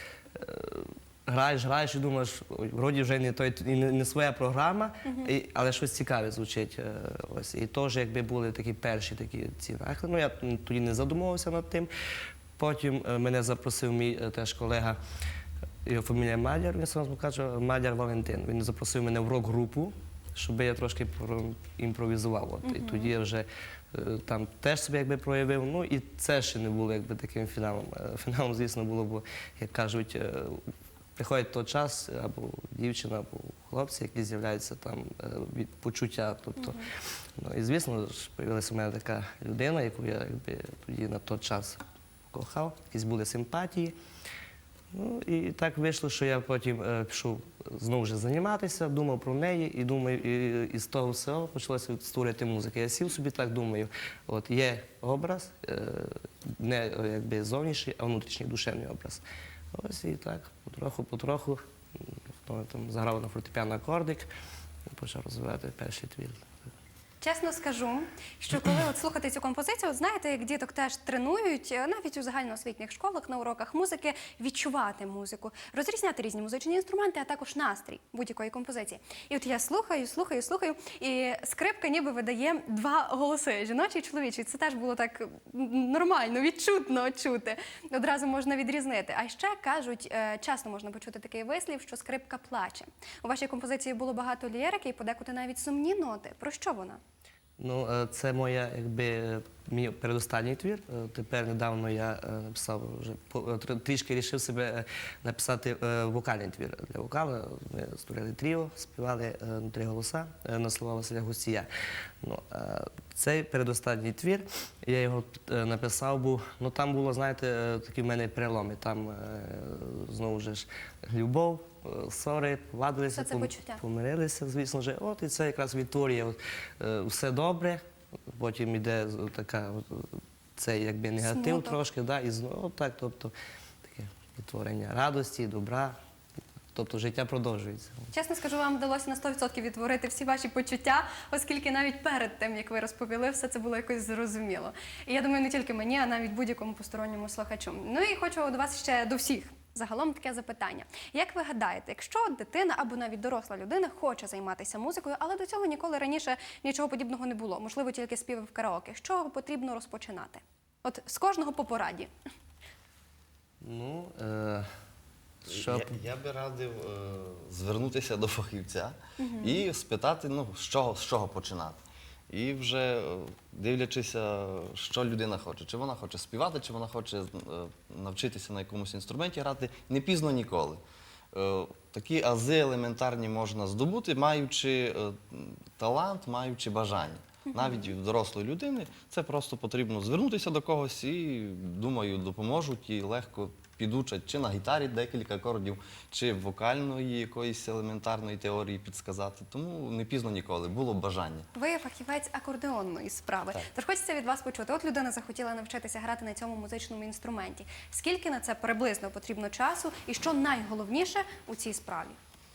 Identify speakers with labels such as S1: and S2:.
S1: е, граєш, граєш і думаєш, вроді вже не той не, не своя програма, і, але щось цікаве звучить. Ось. І теж якби були такі перші такі ці. Ну я тоді не задумувався над тим. Потім мене запросив мій теж колега. Його фамілія Мадяр, він сам каже Мадяр Валентин. Він запросив мене в рок-групу, щоб я трошки імпровізував. От. І тоді я вже е, там теж себе якби проявив. Ну і це ще не було якби таким фіналом. Е, Фіналом, звісно, було, бо, як кажуть, е, приходить той час, або дівчина, або хлопці, які з'являються там від почуття. Тобто, ну, і звісно ж, появилася в мене така людина, яку я якби, тоді на той час кохав, якісь були симпатії. Ну і так вийшло, що я потім е, пішов знову ж займатися, думав про неї і думаю, і, і з того всього почалося створювати музику. Я сів собі так думаю, от є образ, е, не якби зовнішній, а внутрішній душевний образ. Ось і так, потроху, потроху, м, хто там заграв на фортепіано акордик, і почав розвивати перший твір.
S2: Чесно скажу, що коли от слухати цю композицію, от знаєте, як діток теж тренують, е, навіть у загальноосвітніх школах на уроках музики, відчувати музику, розрізняти різні музичні інструменти, а також настрій будь-якої композиції. І от я слухаю, слухаю, слухаю, і скрипка ніби видає два голоси жіночий і чоловічий. Це теж було так нормально, відчутно чути. Одразу можна відрізнити. А ще кажуть, е, часто можна почути такий вислів, що скрипка плаче. У вашій композиції було багато лірики і подекуди навіть сумні ноти. Про що вона?
S1: Ну, е, це моя, якби е, мій передостанній твір. Е, Тепер недавно я написав вже трішки рішив себе написати вокальний твір для вокалу. Ми створили тріо, співали три голоса на слова Василя Гусія. Ну, цей передостанній твір, я його написав, був, ну там було, знаєте, такі в мене переломи. Там знову ж любов, ссори, повадилися,
S2: Все це
S1: пом-
S2: почуття.
S1: помирилися, звісно ж. От і це якраз відтворює от, е, все добре. Потім йде з- така от, е, цей якби негатив
S2: Смуток.
S1: трошки, да, і знову так, тобто таке відтворення радості, добра. Тобто життя продовжується.
S2: Чесно скажу, вам вдалося на 100% відтворити всі ваші почуття, оскільки навіть перед тим, як ви розповіли, все це було якось зрозуміло. І я думаю, не тільки мені, а навіть будь-якому посторонньому слухачу. Ну і хочу до вас ще до всіх. Загалом таке запитання. Як ви гадаєте, якщо дитина або навіть доросла людина хоче займатися музикою, але до цього ніколи раніше нічого подібного не було, можливо, тільки співи в караоке, з чого потрібно розпочинати? От з кожного по пораді.
S1: Ну, е, щоб...
S3: Я, я би радив е, звернутися до фахівця і спитати, ну, з чого, з чого починати. І вже е, дивлячися, що людина хоче. Чи вона хоче співати, чи вона хоче е, навчитися на якомусь інструменті грати, не пізно ніколи. Е, Такі ази елементарні можна здобути, маючи талант, маючи бажання. Навіть дорослої людини це просто потрібно звернутися до когось і, думаю, допоможуть і легко підучать чи на гітарі декілька акордів, чи вокальної якоїсь елементарної теорії підсказати. Тому не пізно ніколи, було бажання.
S2: Ви фахівець акордеонної справи. Тож хочеться від вас почути. От людина захотіла навчитися грати на цьому музичному інструменті. Скільки на це приблизно потрібно часу, і що найголовніше у цій справі?